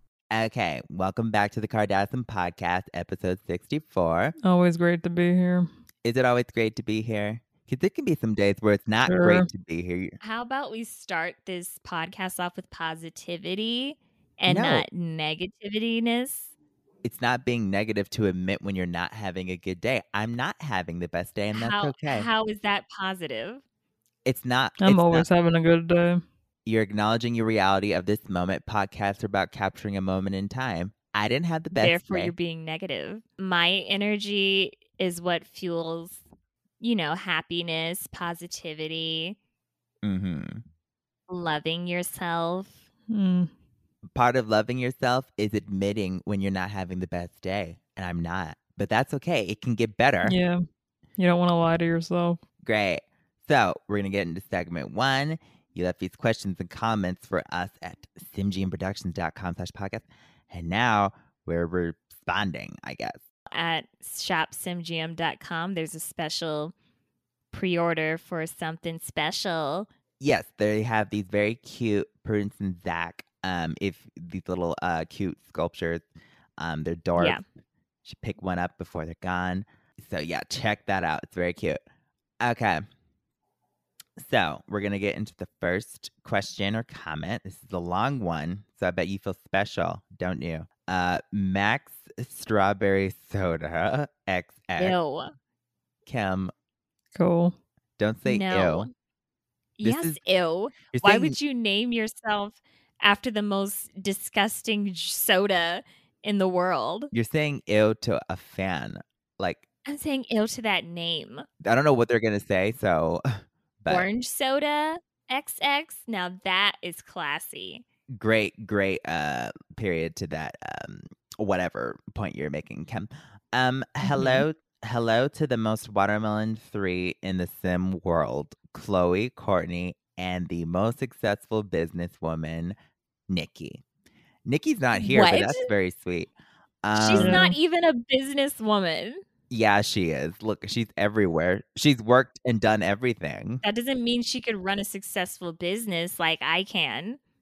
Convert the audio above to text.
okay, welcome back to the Cardassian Podcast, episode 64. Always great to be here. Is it always great to be here? Because there can be some days where it's not great Sure. to be here. How about we start this podcast off with positivity and No. not negativityness? It's not being negative to admit when you're not having a good day. I'm not having the best day, and that's how, okay. How is that positive? it's not. I'm it's always not- having a good day. You're acknowledging your reality of this moment. Podcasts are about capturing a moment in time. I didn't have the best Therefore, day. you're being negative. My energy is what fuels, you know, happiness, positivity, mm-hmm. loving yourself. Mm. part of loving yourself is admitting when you're not having the best day and i'm not but that's okay it can get better Yeah. You don't want to lie to yourself. great so we're gonna get into segment one you left these questions and comments for us at simgmproductions.com slash podcast and now we're responding i guess At shopsimgm.com, there's a special pre order for something special. yes they have these very cute prince and zach um if these little uh cute sculptures um they're dwarfs Yeah. should pick one up before they're gone so yeah check that out it's very cute okay so we're gonna get into the first question or comment this is a long one so i bet you feel special don't you uh max strawberry soda xx Ew. kim Cool. don't say no. ew This Yes, is- ew. You're Why saying would you name yourself after the most disgusting j- soda in the world? You're saying ill to a fan. Like, I'm saying ew to that name. I don't know what they're going to say. So, but Orange soda XX. Now that is classy. great, great uh period to that um whatever point you're making, Kim. Um, Mm-hmm. hello, hello to the most watermelon three in the sim world, Chloe, Courtney, and the most successful businesswoman, Nikki. Nikki's not here, but What? that's very sweet. She's Um, not even a businesswoman. Yeah, she is. Look, she's everywhere. She's worked and done everything. That doesn't mean she could run a successful business like I can.